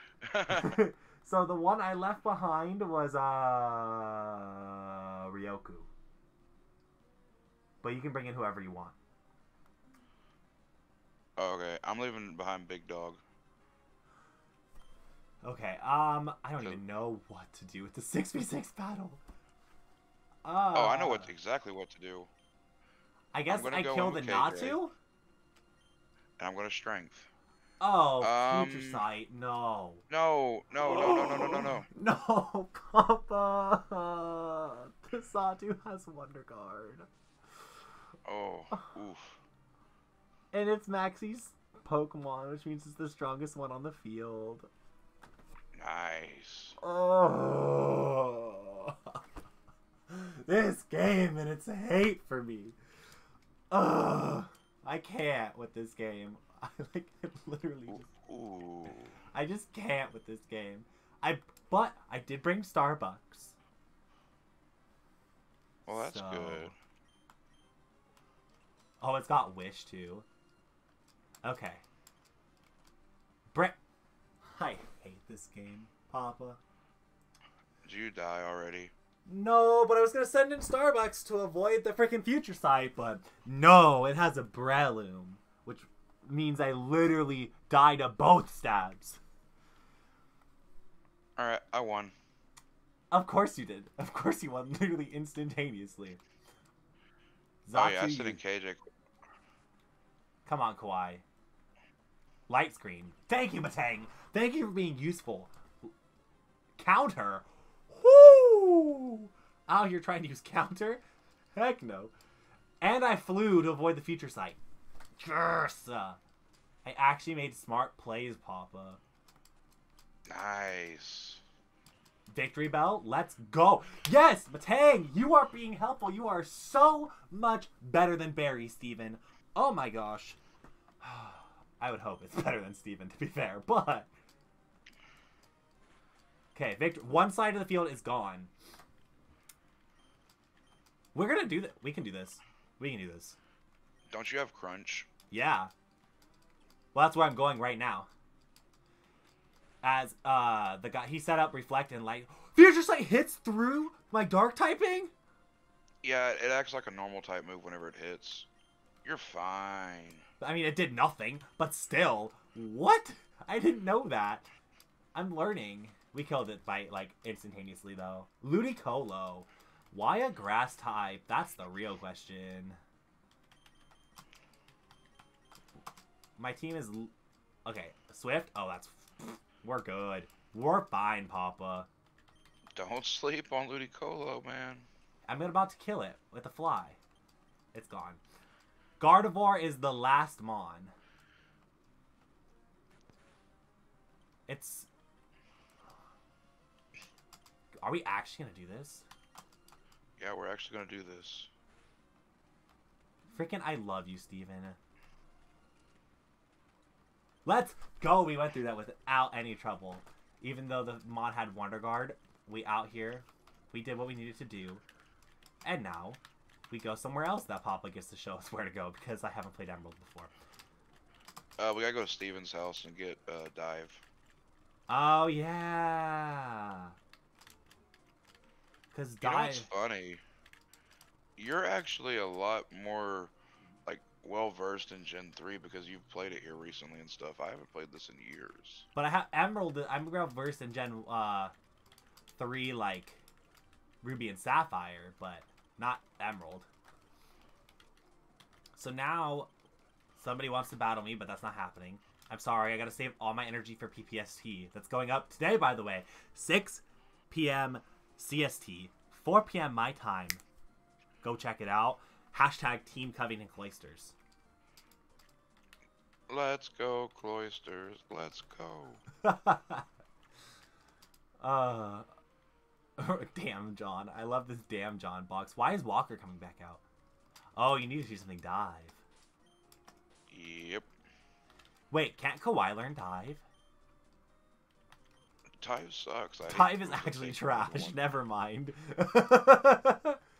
so the one I left behind was uh Ryoku. But you can bring in whoever you want. okay, I'm leaving behind Big Dog. Okay. Um, I don't even know what to do with the six v six battle. Uh, Oh, I know what exactly what to do. I guess I go kill the. Natu. And I'm gonna strength. Oh, future Um, sight. No. No, no, no, no, no, no, no, no. No, Papa. The Xatu has Wonder Guard. Oh, oof. And it's Maxie's Pokemon, which means it's the strongest one on the field. Nice. Oh. this game and its hate for me. Ugh. I can't with this game. I like it literally just Ooh. I just can't with this game. I but I did bring Starbucks. Well, that's So- good. Oh, it's got Wish too. Okay. Brett I hate this game, Papa. Did you die already? No, but I was gonna send in Starbucks to avoid the freaking future sight, but no, it has a Breloom, which means I literally died of both stabs. Alright, I won. Of course you did. Of course you won literally instantaneously. Oh yeah, I sit in KJ. Come on, Kawaii. Light screen. Thank you, Matang. Thank you for being useful. Counter. Woo! Out here trying to use counter? Heck no. And I flew to avoid the future sight. Yes. I actually made smart plays, Papa. Nice. Victory bell, let's go. Yes, Matang, you are being helpful. You are so much better than Barry, Steven. Oh my gosh. I would hope it's better than Steven, to be fair, but. Okay, Victor. One side of the field is gone. We're gonna do that. We can do this. We can do this. Don't you have crunch? Yeah. Well, that's where I'm going right now. As uh the guy he set up reflect and light. Future sight hits through my dark typing. Yeah, it acts like a normal type move whenever it hits. You're fine. I mean, it did nothing, but still, what? I didn't know that. I'm learning. We killed it by like instantaneously though. Ludicolo. Why a grass type? That's the real question. My team is okay. Swift. Oh, that's we're good. We're fine, Papa. Don't sleep on Ludicolo, man. I'm about to kill it with a fly. It's gone. Gardevoir is the last Mon. It's. Are we actually gonna do this? Yeah, we're actually gonna do this. Freaking, I love you, Steven. Let's go. We went through that without any trouble. Even though the mod had Wonder Guard, we out here, we did what we needed to do. And now, we go somewhere else that Papa gets to show us where to go because I haven't played Emerald before. Uh, we gotta go to Steven's house and get uh, dive. Oh, yeah. Because You know funny? You're actually a lot more well versed in Gen 3 because you've played it here recently and stuff. I haven't played this in years. But I have Emerald. I'm real versed in Gen uh, 3, like Ruby and Sapphire, but not Emerald. So now somebody wants to battle me, but that's not happening. I'm sorry, I gotta save all my energy for PPST. That's going up today, by the way. 6 p.m. CST, 4 p.m. my time. Go check it out. Hashtag Team Covington Cloisters. Let's go, Cloisters. Let's go. uh, damn John. I love this damn John box. Why is Walker coming back out? Oh, you need to do something dive. Yep. Wait, can't Kawaii learn dive? Dive sucks. I Dive is actually think they're number trash. Never mind.